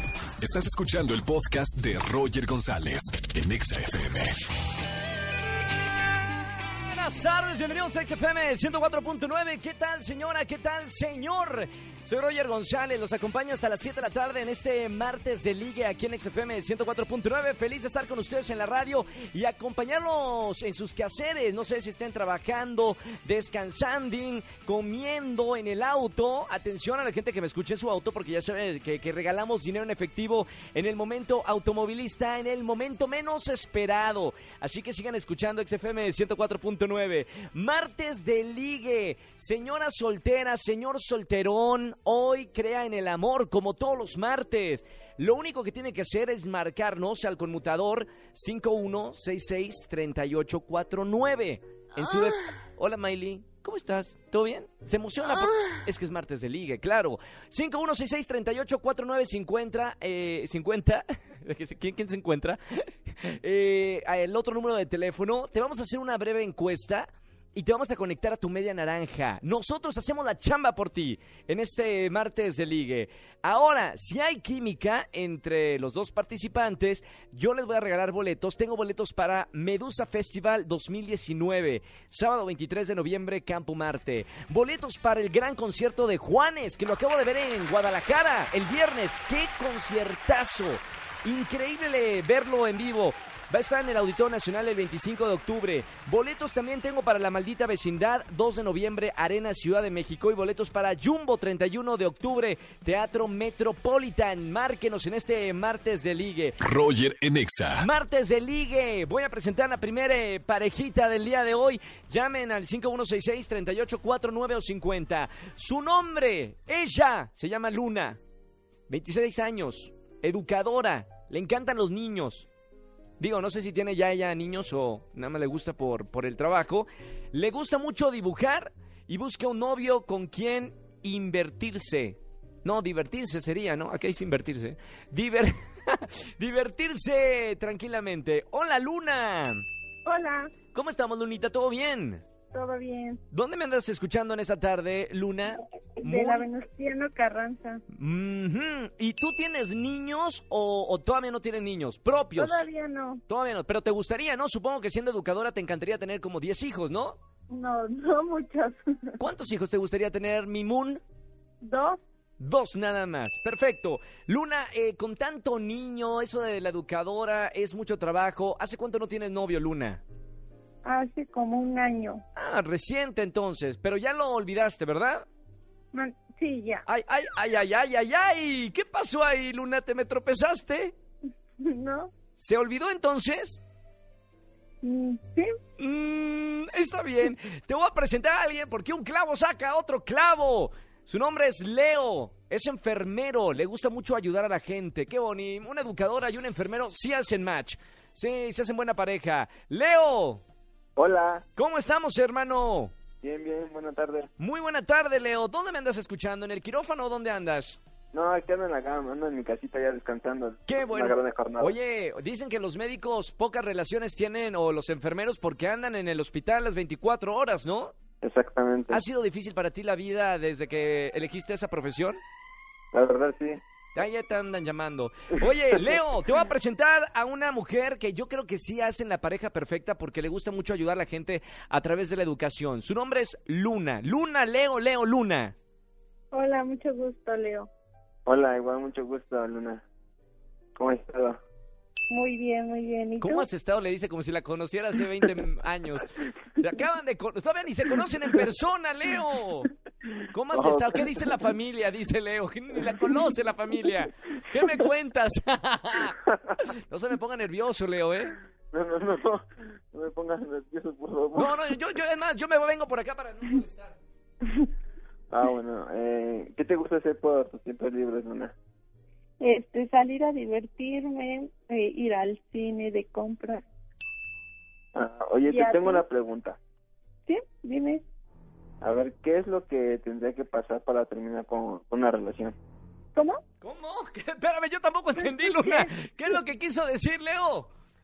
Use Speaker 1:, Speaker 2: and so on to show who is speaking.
Speaker 1: Estás escuchando el podcast de Roger González en EXA-FM.
Speaker 2: Buenas tardes, bienvenidos a XFM 104.9. ¿Qué tal, señora? ¿Qué tal, señor? Soy Roger González, los acompaño hasta las 7 de la tarde en este martes de ligue aquí en XFM 104.9. Feliz de estar con ustedes en la radio y acompañarlos en sus quehaceres. No sé si estén trabajando, descansando, comiendo en el auto. Atención a la gente que me escuche en su auto porque ya saben que, que regalamos dinero en efectivo en el momento automovilista, en el momento menos esperado. Así que sigan escuchando XFM 104.9. Martes de ligue, señora soltera, señor solterón hoy crea en el amor como todos los martes. Lo único que tiene que hacer es marcarnos al conmutador 51663849. En su def- Hola Miley, ¿cómo estás? ¿Todo bien? Se emociona por- es que es martes de ligue, claro. 5166384950 eh 50 ¿Quién, quién se encuentra? Eh, el otro número de teléfono. Te vamos a hacer una breve encuesta y te vamos a conectar a tu media naranja. Nosotros hacemos la chamba por ti en este martes de ligue. Ahora, si hay química entre los dos participantes, yo les voy a regalar boletos. Tengo boletos para Medusa Festival 2019, sábado 23 de noviembre, Campo Marte. Boletos para el gran concierto de Juanes, que lo acabo de ver en Guadalajara el viernes. ¡Qué conciertazo! Increíble verlo en vivo. Va a estar en el Auditorio Nacional el 25 de octubre. Boletos también tengo para La Maldita Vecindad, 2 de noviembre, Arena Ciudad de México. Y boletos para Jumbo, 31 de octubre, Teatro Metropolitan. Márquenos en este martes de ligue.
Speaker 1: Roger en EXA.
Speaker 2: Martes de ligue. Voy a presentar la primera eh, parejita del día de hoy. Llamen al 5166-3849 o 50. Su nombre, ella, se llama Luna. 26 años, educadora, le encantan los niños. Digo, no sé si tiene ya ella niños o nada más le gusta por, por el trabajo. Le gusta mucho dibujar y busca un novio con quien invertirse. No, divertirse sería, ¿no? Aquí es invertirse. Diver- divertirse tranquilamente. Hola, Luna.
Speaker 3: Hola,
Speaker 2: ¿Cómo estamos, Lunita? ¿Todo bien?
Speaker 3: todo bien.
Speaker 2: ¿Dónde me andas escuchando en esta tarde, Luna?
Speaker 3: De
Speaker 2: Muy-
Speaker 3: la Venustiano Carranza.
Speaker 2: Ujú. ¿Y tú tienes niños o, o todavía no tienes niños propios?
Speaker 3: Todavía no,
Speaker 2: Todavía no, pero te gustaría, ¿no? Supongo que siendo educadora te encantaría tener como 10 hijos, ¿no?
Speaker 3: no, no muchos.
Speaker 2: ¿Cuántos hijos te gustaría tener, Mimun?
Speaker 3: Dos,
Speaker 2: Dos nada más. Perfecto. Luna, eh, con tanto niño, eso de la educadora es mucho trabajo. ¿Hace cuánto no tienes novio, Luna?
Speaker 3: hace como un año.
Speaker 2: Ah, reciente entonces, pero ya lo olvidaste, ¿verdad?
Speaker 3: No, sí, ya.
Speaker 2: Ay, ay, ay, ay, ay, ay, ay. ¿Qué pasó ahí, Luna? ¿Te me tropezaste?
Speaker 3: ¿No?
Speaker 2: ¿Se olvidó entonces?
Speaker 3: Mm, Sí,
Speaker 2: Mm, está bien. Te voy a presentar a alguien porque un clavo saca otro clavo. Su nombre es Leo. Es enfermero. Le gusta mucho ayudar a la gente. Qué bonito. Una educadora y un enfermero sí hacen match. Sí, se hacen buena pareja. Leo,
Speaker 4: Hola,
Speaker 2: ¿cómo estamos, hermano?
Speaker 4: bien, bien, buena tarde.
Speaker 2: Muy buena tarde, Leo. ¿Dónde me andas escuchando? ¿En el quirófano o dónde andas?
Speaker 4: No, aquí ando en la cama, ando en mi casita ya descansando.
Speaker 2: Qué bueno.
Speaker 4: Una gran jornada.
Speaker 2: Oye, dicen que los médicos pocas relaciones tienen o los enfermeros porque andan en el hospital las 24 horas, ¿no?
Speaker 4: Exactamente.
Speaker 2: ¿Ha sido difícil para ti la vida desde que elegiste esa profesión?
Speaker 4: La verdad, sí.
Speaker 2: Ah, ya te andan llamando. Oye, Leo, te voy a presentar a una mujer que yo creo que sí hacen la pareja perfecta porque le gusta mucho ayudar a la gente a través de la educación. Su nombre es Luna. Luna, Leo, Leo, Luna.
Speaker 3: hola, mucho gusto, Leo.
Speaker 4: Hola, igual, mucho gusto, Luna. ¿Cómo has estado?
Speaker 3: Muy bien, muy bien. ¿Y tú?
Speaker 2: ¿Cómo has estado? Le dice como si la conociera hace 20 años. Se acaban de conocer, todavía ni se conocen en persona, Leo. ¿Cómo has
Speaker 4: Oh.
Speaker 2: estado? ¿Qué dice la familia? Dice Leo. Ni la conoce la familia. ¿Qué me cuentas? no se me ponga nervioso, Leo, ¿eh?
Speaker 4: No, no, no, no, no me pongas nervioso, por favor.
Speaker 2: No, no, yo, yo, es más, yo me vengo por acá para no molestar.
Speaker 4: Ah, bueno, eh, ¿qué te gusta hacer por tus tiempos libres, Luna?
Speaker 3: Este, salir a divertirme, eh, ir al cine de compras.
Speaker 4: Ah, oye,
Speaker 3: ¿Y
Speaker 4: te
Speaker 3: a
Speaker 4: tengo
Speaker 3: ti?
Speaker 4: una pregunta.
Speaker 3: Sí, dime.
Speaker 4: A ver, ¿qué es lo que tendría que pasar para terminar con con una relación?
Speaker 3: ¿Cómo?
Speaker 2: ¿Cómo? ¿Qué? Espérame, yo tampoco entendí, Luna. ¿Qué es lo que quiso decir, Leo?